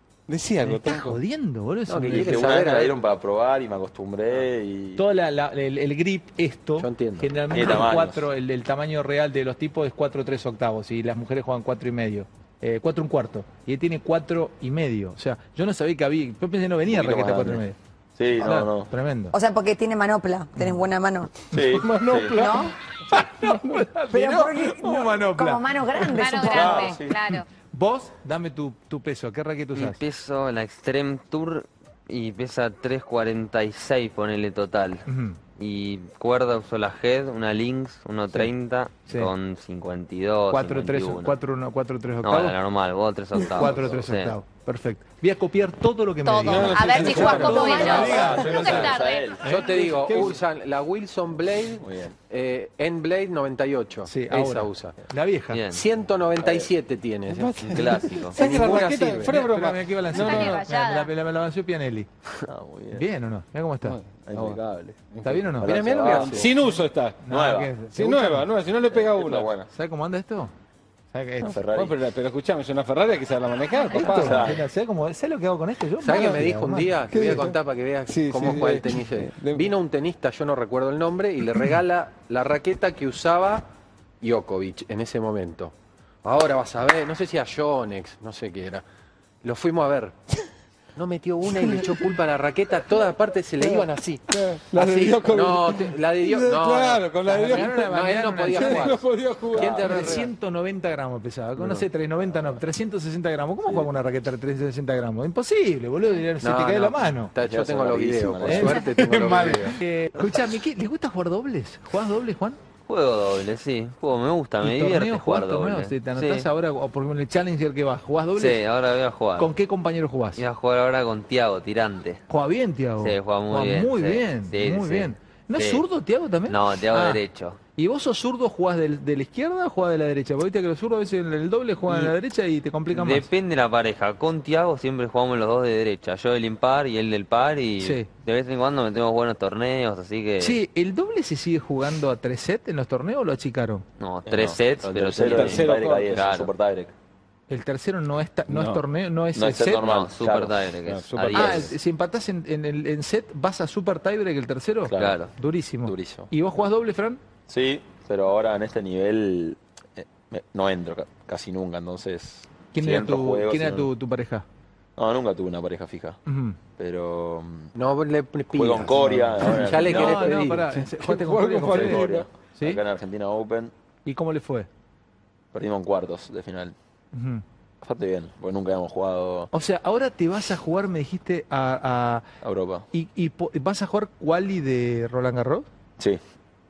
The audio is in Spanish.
Decía Me algo, estás Tonco. jodiendo, boludo. es No, un- que Dije, ¿Quieres una saber, vez me a la ver? dieron para probar y me acostumbré y... Todo la- la- el, el grip, esto, Yo entiendo. generalmente Tiene tamaños. cuatro, el, el tamaño real de los tipos es 4 tres octavos y las mujeres juegan cuatro y medio. Eh, cuatro un cuarto. Y él tiene cuatro y medio. O sea, yo no sabía que había. Yo pensé que no venía Un poquito raqueta más cuatro y grande. medio. Sí, no, Claro, no. Tremendo. O sea, porque tiene manopla, tenés buena mano. Sí, sí. ¿No? Pero porque. Un no, manopla. Como manos grandes. Mano supongo. grande, sí. claro. Vos, dame tu, tu peso. ¿Qué raqueta Mi usás? peso, la Extreme Tour, y pesa 3.46, ponele total. Ujú. Y cuerda uso la Head, una Lynx, 1.30, Sí. con 52, Cuatro, tres, 51. cuatro, uno, cuatro, tres No, octavos. la normal, vos 3 octavos. cuatro, tres sí. octavos. Perfecto. Voy a copiar todo lo que me Todo. digas. A ver si jugás como Todo, ellos. todo, Nunca es Gracias a tarde. él. Yo te digo, usan la Wilson Blade, Muy bien. eh, End Blade 98. Sí, esa ahora. usa. La vieja. Bien, 197 tiene, ¿eh? un clásico. Sí. Saque la Ninguna raqueta, sirve. fuera de broma. Espérame, aquí balanceo. No, no, no. Mira, me la- me la- me la balanceó Pianelli. Ah, muy bien. ¿Bien o no? Mira cómo está. Impecable. ¿Está bien o no? Mirá, mirá lo Mira, que- Sin uso está. Nueva. ¿qué? Sí, ¿Te nueva, gusta? nueva, si no le pega una. Está buena. ¿Sabe cómo anda esto? ¿Sabe que- Ferrari. Bueno, pero, pero escuchame, es una Ferrari que sabe la manejar, papá. Esto- Mira, ¿sabe cómo- ¿Sabe lo que hago con esto? Yo ¿Sabes qué me Madre, dijo un madre. día? Que voy a contar para que veas Sí, cómo sí, juega sí. el tenis. él. De- Vino un tenista, yo no recuerdo el nombre, y le regala la raqueta que usaba Djokovic en ese momento. Ahora vas a ver, no sé si a Jonex, no sé qué era. Lo fuimos a ver. No metió una y le echó culpa a la raqueta, todas partes se le iban así. La de Así. Djokovic. No, te- la de Djokovic. No, Claro, no. con la de Djokovic. No, él no podía Nadie jugar. No podía jugar. ¿Quién te re- 390 gramos pesaba. No, sé, 390 no, 360 gramos. ¿Cómo juega una raqueta de 360 gramos? Imposible, boludo. Se No, te cae no. la mano. Ta- Yo tengo los videos, por ¿Eh? suerte tengo los Mal. videos. Eh, escuchame, ¿qué, ¿le gusta jugar dobles? ¿Jugás dobles, Juan? Juego doble, sí. Juego, me gusta, me ¿Y divierte torneos? ¿Jugás jugar torneos? doble. ¿Te te anotás Sí. ahora o por ejemplo, en el Challenger que vas? ¿Jugás dobles? Sí, ahora voy a jugar. ¿Con qué compañero jugás? Voy a jugar ahora con Tiago, tirante. Juega bien, Tiago. Sí, juega muy bien, Muy sí. bien, Sí, muy sí. bien. ¿No es Sí. zurdo, Tiago, también? No, Tiago Ah. derecho. ¿Y vos sos zurdo, jugás del- de la izquierda o jugás de la derecha? Porque viste que los zurdos a veces en el doble juegan de la derecha y te complican más. Depende de la pareja. Con Tiago siempre jugamos los dos de derecha. Yo del impar y él del par. Y Sí. de vez en cuando metemos buenos torneos, así que. Sí, ¿el doble se sigue jugando a tres sets en los torneos o lo achicaron? No, tres sets, El pero tercero, sí. el tercero Tercero ahí es corte. insoportable. El tercero no es, ta- no es No. torneo, no es No el es el set. normal. No, super claro. tiebreak, que No, es super a Ah, 10. el- si empatás en, en el en set, ¿vas a super tiebreak el tercero? Claro. Claro. Durísimo. Durísimo. ¿Y vos jugás doble, Fran? Sí, pero ahora en este nivel eh, me- no entro ca- casi nunca, entonces. ¿Quién si era, entro, tu, juego, quién si era no- tu, tu pareja? No, nunca tuve una pareja fija. Ujú. Pero. mm, No le le Juego pidas. en Coria. ahora Ya le en- querés no, pedir. no, pará. Sí. en se- jugaste con Juego Coria, con con en Coria. Federer. Coria. ¿Sí? Acá en Argentina Open. ¿Y cómo le fue? Perdimos en cuartos de final. Ujú. Bastante bien, porque nunca habíamos jugado O sea, ahora te vas a jugar, me dijiste, a, a- a Europa. y, y po- vas a jugar quali de Roland Garros. Sí.